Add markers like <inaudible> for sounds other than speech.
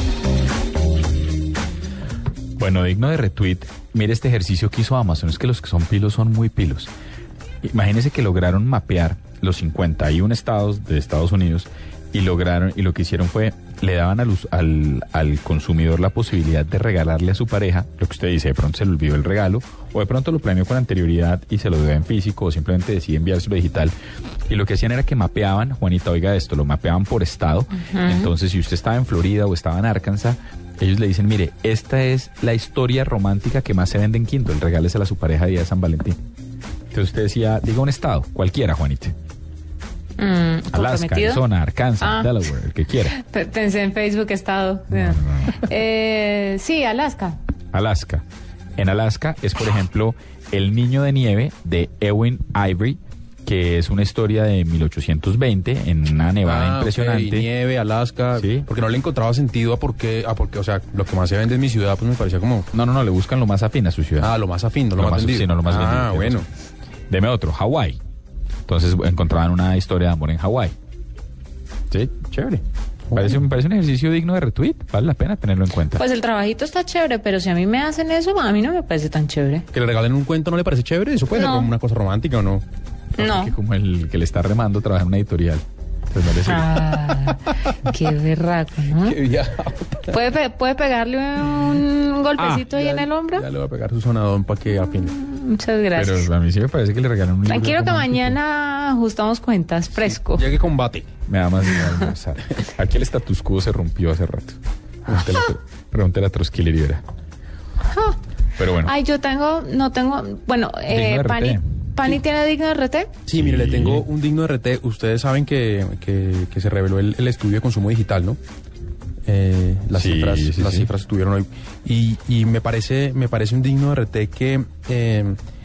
Bueno, digno de retweet, mire este ejercicio que hizo Amazon. Es que los que son pilos son muy pilos. Imagínense que lograron mapear los 51 estados de Estados Unidos y lograron y lo que hicieron fue le daban al, al, al, consumidor la posibilidad de regalarle a su pareja lo que usted dice, de pronto se le olvidó el regalo o de pronto lo planeó con anterioridad y se lo dio en físico o simplemente decide enviárselo digital. Y lo que hacían era que mapeaban, Juanita, oiga esto, lo mapeaban por estado. Uh -huh. Entonces, si usted estaba en Florida o estaba en Arkansas, ellos le dicen, mire, esta es la historia romántica que más se vende en Kindle, regálesela a su pareja día de San Valentín. Entonces usted decía, diga un estado, cualquiera, Juanita. Mm, Alaska, Arizona, Arkansas, ah. Delaware, el que quiera. Pensé en Facebook Estado. No, no, no. Eh, sí, Alaska. Alaska. En Alaska es, por ejemplo, El Niño de Nieve de Ewin Ivory, que es una historia de 1820 en una nevada ah, impresionante. Okay. Nieve, Alaska. ¿Sí? Porque no le encontraba sentido a por qué, a por qué, o sea, lo que más se vende en mi ciudad, pues me parecía como. No, no, no, le buscan lo más afín a su ciudad. Ah, lo más afín, no lo, lo más, vendido. Sí, no, lo más Ah, vendido, bueno. Deme otro, Hawái. Entonces encontraban una historia de amor en Hawái. Sí, chévere. Parece, me parece un ejercicio digno de retweet, vale la pena tenerlo en cuenta. Pues el trabajito está chévere, pero si a mí me hacen eso, a mí no me parece tan chévere. ¿Que le regalen un cuento no le parece chévere? ¿Eso puede no. ser como una cosa romántica o no? No. Así que como el que le está remando trabaja en una editorial. Pues Entonces, ¿no ah, qué berraco, ¿no? Qué ¿Puede, pe ¿Puede, pegarle un golpecito ah, ahí ya, en el hombro? <laughs> Ya le voy a pegar su sonadón para que afine. Muchas gracias. Pero a mí sí me parece que le regalan un Tranquilo que mañana ajustamos cuentas, fresco. Sí, llegue combate. Me da más almorzar. Aquí el status quo se rompió hace rato. Pregúntale a Trotsky Libera. Pero bueno. Ah, Ay, yo tengo, no tengo, bueno, eh, Pani. ¿Pani sí. tiene digno de RT? Sí, sí, mire, le tengo un digno de RT. Ustedes saben que, que, que se reveló el, el, estudio de consumo digital, ¿no? Eh, las sí, cifras, las cifras estuvieron hoy. Y, y, me parece, me parece un digno de RT que eh,